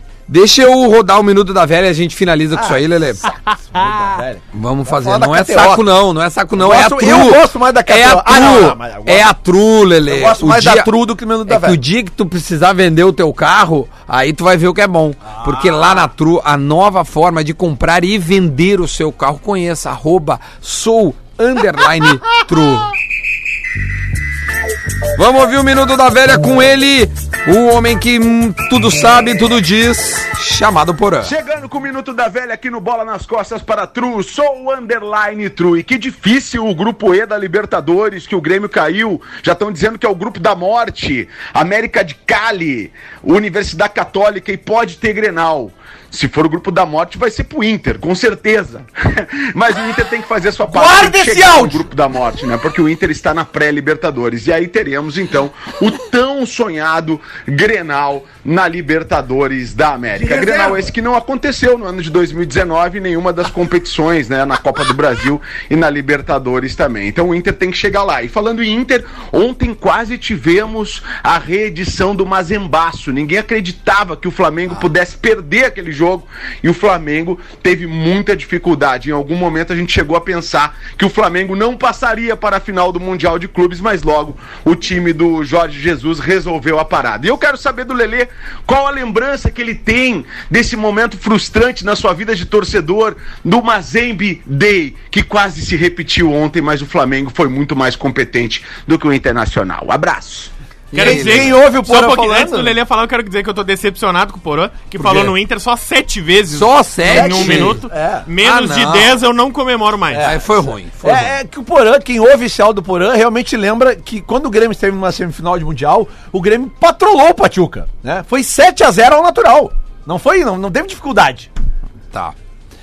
Deixa eu rodar o minuto da velha e a gente finaliza com isso aí, Lele. Velho. Vamos fazer. falar Tá da Não é KTO. saco, não. Não é saco, não. Eu é a gosto- tru. eu gosto mais da É a KTO. tru. Ah, não, não, mas eu gosto- é a tru, Lele. Eu gosto O mais dia- da Tru do que do Minuto da É que o Velha. dia que tu precisar vender o teu carro, aí tu vai ver o que é bom. Ah. Porque lá na Tru, a nova forma de comprar e vender o seu carro, conheça. Arroba, sou, underline, Tru. Vamos ouvir o Minuto da Velha com ele, o homem que hum, tudo sabe, tudo diz, chamado Porã. Chegando com o Minuto da Velha aqui no Bola nas Costas para Tru, sou o Underline Tru. E que difícil o grupo E da Libertadores, que o Grêmio caiu. Já estão dizendo que é o grupo da morte. América de Cali, Universidade Católica e pode ter Grenal. Se for o grupo da morte, vai ser pro Inter, com certeza. Mas o Inter tem que fazer a sua parte. Guarda tem que esse chegar no áudio! grupo da morte, né? Porque o Inter está na pré-Libertadores. E aí teremos, então, o tão tão sonhado Grenal na Libertadores da América. De Grenal reserva. esse que não aconteceu no ano de 2019 em nenhuma das competições, né, na Copa do Brasil e na Libertadores também. Então o Inter tem que chegar lá. E falando em Inter, ontem quase tivemos a reedição do Mazembaço. Ninguém acreditava que o Flamengo pudesse perder aquele jogo e o Flamengo teve muita dificuldade. Em algum momento a gente chegou a pensar que o Flamengo não passaria para a final do Mundial de Clubes, mas logo o time do Jorge Jesus resolveu a parada. E eu quero saber do Lelê qual a lembrança que ele tem desse momento frustrante na sua vida de torcedor é do Mazembe Day, que quase se repetiu ontem, mas o Flamengo foi muito mais competente do que o Internacional. Abraço. Quero Quem- dizer, quem ouve o Porã só um pouquinho, falando? Antes do Lelê falar, eu quero dizer que eu tô decepcionado com o Porã, que falou no Inter só sete vezes. Só sete? Em um minuto. É. Menos Ah, de não. É. dez eu não comemoro mais. Aí foi ruim. Foi ruim. É, é que o Porã, quem ouve esse áudio do Porã, realmente lembra que quando o Grêmio esteve numa semifinal de Mundial, o Grêmio patrolou o Pachuca, né? Foi 7 a 0 ao natural. Não foi, não, não teve dificuldade. Tá.